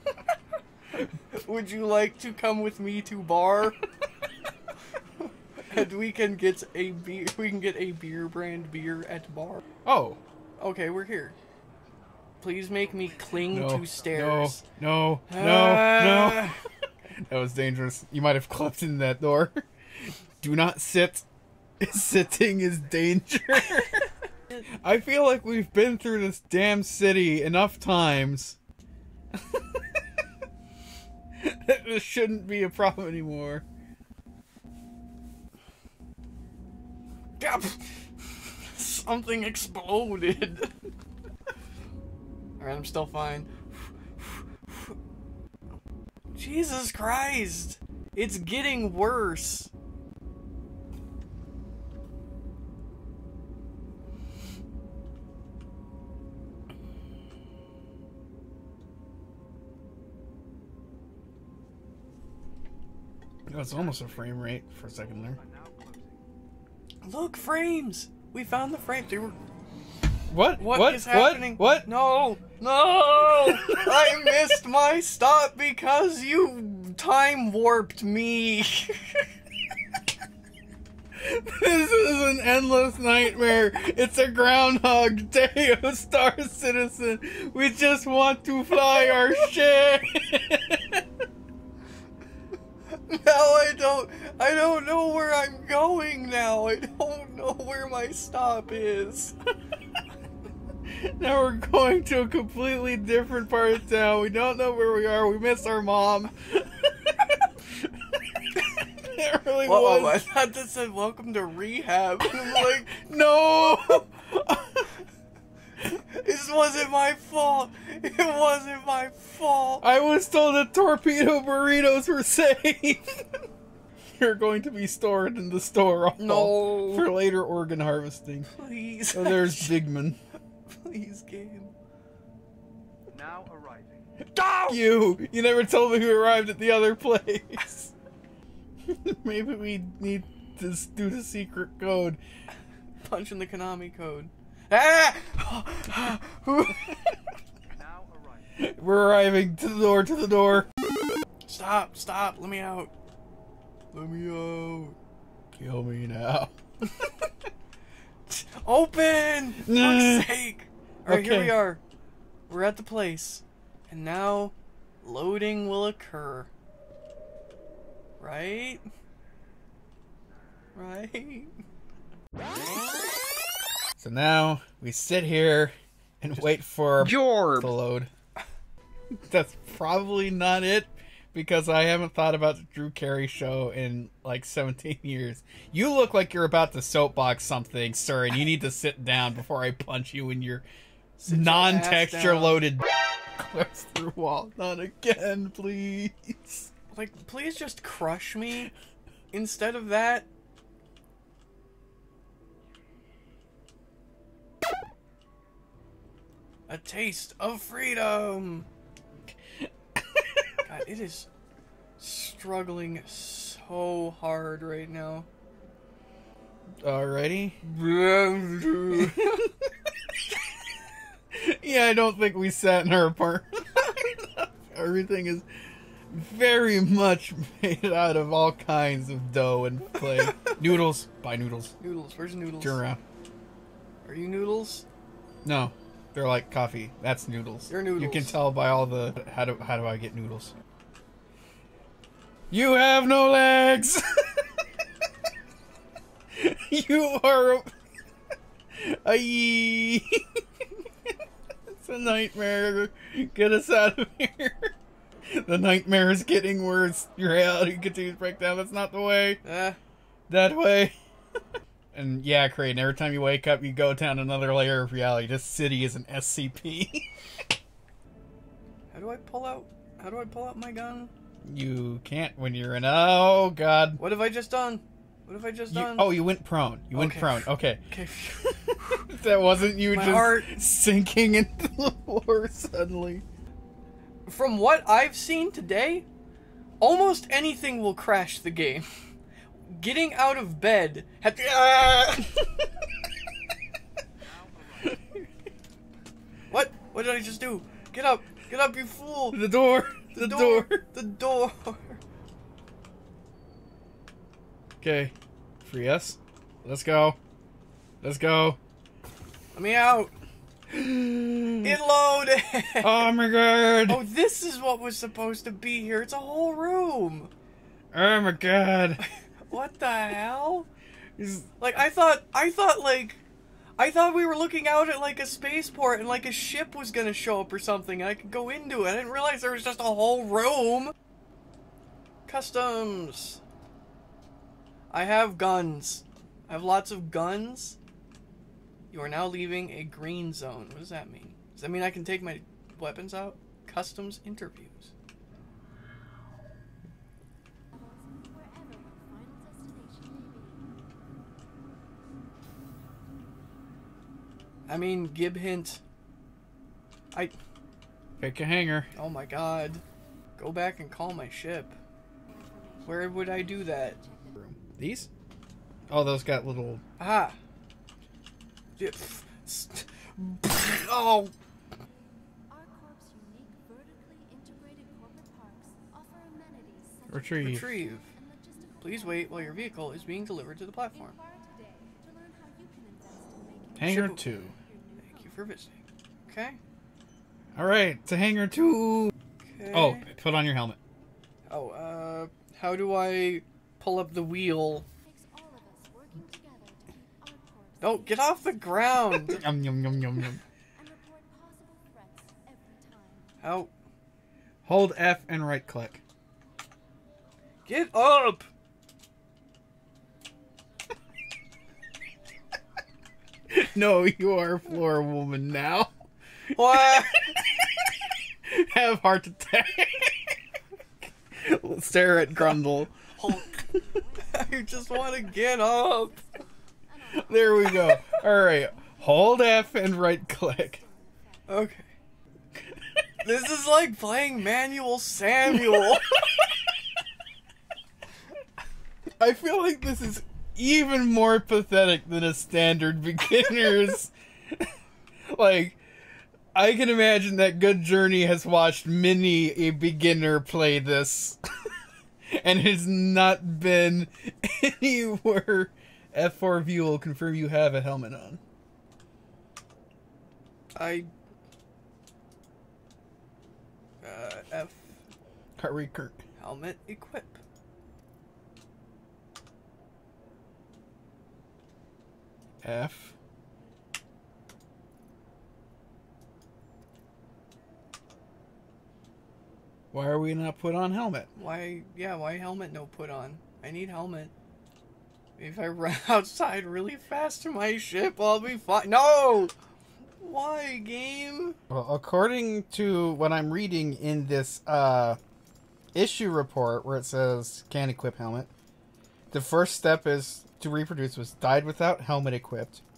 Would you like to come with me to bar? and we can get a beer. We can get a beer brand beer at bar. Oh. Okay, we're here. Please make me cling No, to stairs. no, no, no, no. Ah. That was dangerous. You might have clipped in that door. Do not sit. Sitting is danger. I feel like we've been through this damn city enough times. this shouldn't be a problem anymore. Something exploded. Alright, I'm still fine. Jesus Christ! It's getting worse. It was almost a frame rate for a second there. Look, frames! We found the frame. They were. What? What what? is happening? What? No! No! I missed my stop because you time warped me. This is an endless nightmare. It's a Groundhog Day of Star Citizen. We just want to fly our ship. Now I don't I don't know where I'm going now. I don't know where my stop is. now we're going to a completely different part of town. We don't know where we are. We miss our mom. it really Whoa, um, I was. thought this said welcome to rehab. And I'm like, No. this wasn't my fault. It wasn't my fault. I was told that torpedo burritos were safe. You're going to be stored in the store No. for later organ harvesting. Please. Oh, there's Bigman. Please, game. Now arriving. You! You never told me who arrived at the other place. Maybe we need to do the secret code. Punch in the Konami code. Ah! We're arriving to the door, to the door. stop, stop, let me out. Let me out. Kill me now. Open! For Nah. fuck's sake! Alright, here we are. We're at the place. And now, loading will occur. Right? Right? So now we sit here and wait for to load. That's probably not it because I haven't thought about the Drew Carey show in like 17 years. You look like you're about to soapbox something, sir, and you need to sit down before I punch you in your non-texture loaded clips through wall. Not again, please. Like, please just crush me instead of that. A taste of freedom. God, it is struggling so hard right now. Alrighty. yeah, I don't think we sat in our apartment. Everything is very much made out of all kinds of dough and clay. noodles. Buy noodles. Noodles. Where's noodles? Turn around. Are you noodles? No, they're like coffee. That's noodles. They're You can tell by all the how do how do I get noodles? You have no legs. you are a, a it's a nightmare. Get us out of here. The nightmare is getting worse. Your reality continues to break down. That's not the way. Eh. That way. And yeah, Crane, every time you wake up, you go down another layer of reality. This city is an SCP. How do I pull out? How do I pull out my gun? you can't when you're in. Oh, God. What have I just done? What have I just You, done? oh, you went prone. You went prone. Okay. Okay. that wasn't you My just heart- sinking into the floor suddenly. From what I've seen today, almost anything will crash the game. Getting out of bed. Had what? What did I just do? Get up! Get up, you fool! The door. The, door. The door! Okay. Free us. Let's go. Let's go. Let me out! It loaded! Oh my god. Oh, this is what was supposed to be here. It's a whole room. Oh my god. What the hell? Like I thought I thought like I thought we were looking out at like a spaceport and like a ship was gonna show up or something and I could go into it. I didn't realize there was just a whole room. Customs. I have guns. I have lots of guns. You are now leaving a green zone. What does that mean? Does that mean I can take my weapons out? Customs interviews. I mean, gib hint. I. Pick a hangar. Oh my god. Go back and call my ship. Where would I do that? These? Oh, those got little. Ah. Oh. Retrieve. Retrieve. Please wait while your vehicle is being delivered to the platform. Hangar 2 for visiting. Okay. Alright, it's a hangar two. Okay. Oh, put on your helmet. Oh, uh, how do I pull up the wheel? takes all of us working together to keep ArcCorp No, safe get off the ground. Yum, yum, yum, yum, yum. and report possible threats every time. How? Hold F and right click. Get up! No, you are a floor woman now. What? Have heart attack. Stare at Grundle. I just want to get up. There we go. Alright. Hold F and right click. Okay. This is like playing Manual Samuel. I feel like this is even more pathetic than a standard beginner's. like, I can imagine that Good Journey has watched many a beginner play this, and has not been anywhere. F4 view will confirm you have a helmet on. I. Uh, F. Kirk. Helmet equip. F. Why are we not put on helmet? Why, yeah, why helmet no put on? I need helmet. If I run outside really fast to my ship, I'll be fine. No! Why, game? Well, according to what I'm reading in this uh, issue report where it says can equip helmet, the first step is to reproduce was died without helmet equipped.